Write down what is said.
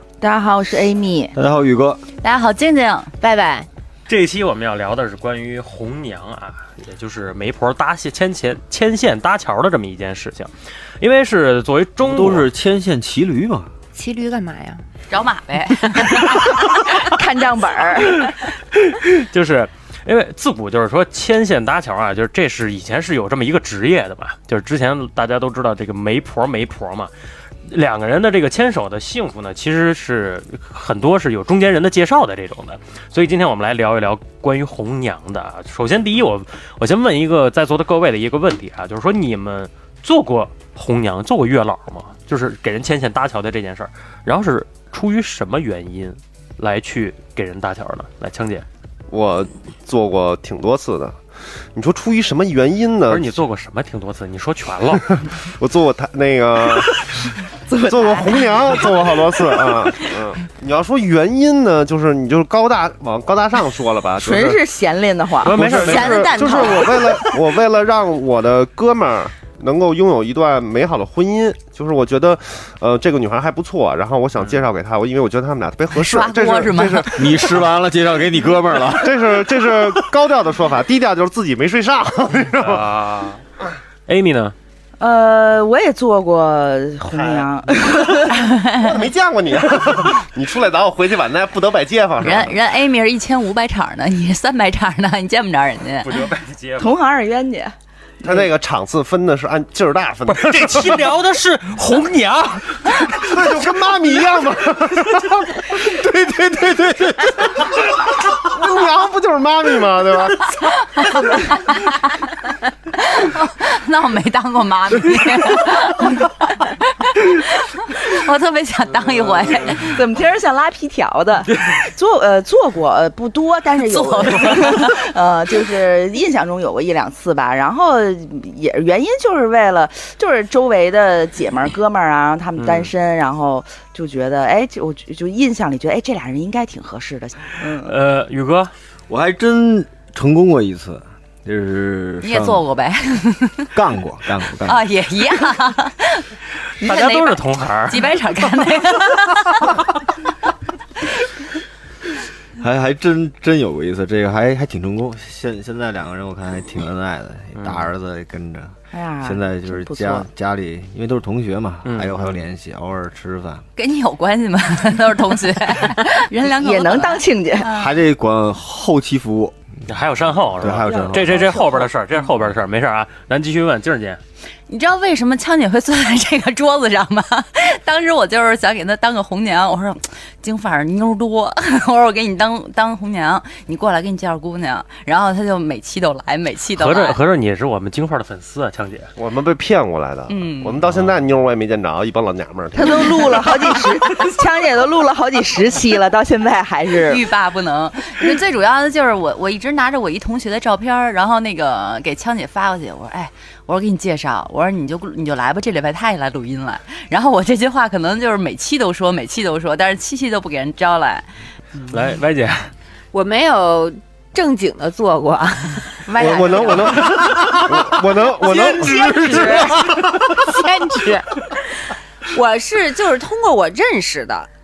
大家好，我是 Amy。大家好，宇哥。大家好，静静，拜拜。这一期我们要聊的是关于红娘啊，也就是媒婆搭线牵线牵线搭桥的这么一件事情，因为是作为中国都是牵线骑驴嘛，骑驴干嘛呀？找马 呗，看账本儿。就是 因为自古就是说牵线搭桥啊，就是这是以前是有这么一个职业的嘛，就是之前大家都知道这个媒婆媒婆嘛，两个人的这个牵手的幸福呢，其实是很多是有中间人的介绍的这种的，所以今天我们来聊一聊关于红娘的啊。首先第一，我我先问一个在座的各位的一个问题啊，就是说你们做过红娘，做过月老吗？就是给人牵线搭桥的这件事儿，然后是出于什么原因来去给人搭桥的？来，枪姐。我做过挺多次的，你说出于什么原因呢呃不是？你做过什么挺多次？你说全了，我做过他那个，做过红娘，做过好多次啊。嗯，你要说原因呢，就是你就是高大往高大上说了吧，就纯是闲练的话不，是没事没事闲的蛋就是疼。我为了我为了让我的哥们儿能够拥有一段美好的婚姻，就是我觉得，呃，这个女孩还不错，然后我想介绍给她，我因为我觉得他们俩特别合适 刷，这锅是是吗这是 你吃完了介绍给你哥们儿了，这是这是高调的说法，低调就是自己没睡上。啊。Amy 呢？ 呃，我也做过红娘，我没见过 你，啊你出来打我回去晚那不得百街坊是吧人？人 Amy 是一千五百场呢，你是三百场呢，你见不着人家。得拜接。同行是冤家。他那个场次分的是按劲儿大分的，这期聊的是红娘，那就跟妈咪一样 嘛。对对对对对，公羊不就是妈咪吗？对吧？ 那我没当过妈咪，我特别想当一回。 怎么听着像拉皮条的？做呃做过呃不多，但是有 做过 呃就是印象中有过一两次吧。然后也原因就是为了就是周围的姐们儿哥们儿啊，他们单嗯身，然后就觉得哎，就我就印象里觉得哎这俩人应该挺合适的。嗯，呃，宇哥， 我还真成功过一次，就是你也上做过呗？干过干过干过，啊，也一样。你大家看哪都是百同行儿。 几百场看那个，还还真真有过一次，这个还还挺成功。现现在两个人我看还挺恩爱的，大儿子也跟着，哎呀，现在就是真不家错家里因为都是同学嘛，嗯还有还有联系，偶尔吃吃饭， 跟你有关系吗？都是 同学，人两口子啊也能当亲家。还得管后期服务，还有善后是对，吧？还有这这这这后边的事儿，这是后边的事儿，没事儿啊。咱继续问静儿姐，你知道为什么枪姐会坐在这个桌子上吗？当时我就是想给她当个红娘，我说京范儿妞儿多，我说我给你当当红娘，你过来给你介绍姑娘。然后她就每期都来，每期都合着来。合着你是我们京范儿的粉丝啊，强姐。我们被骗过来的，嗯我们到现在妞儿我也没见着，一帮老娘们儿。他都录了好几十， 枪姐都录了好几十期了，到现在还 是欲罢不能，最主要的就是我，我一直拿着我一同学的照片儿，然后那个给枪姐发过去，我说，哎，我说给你介绍，我说你就你就来吧，这礼拜他也来录音了。然后我这句话可能就是每期都说，每期都说，但是七期都不给人招来。来，歪 姐，我没有正经的做过， 歪我我能哎我能我我能我能兼职，我是就是通过我认识的，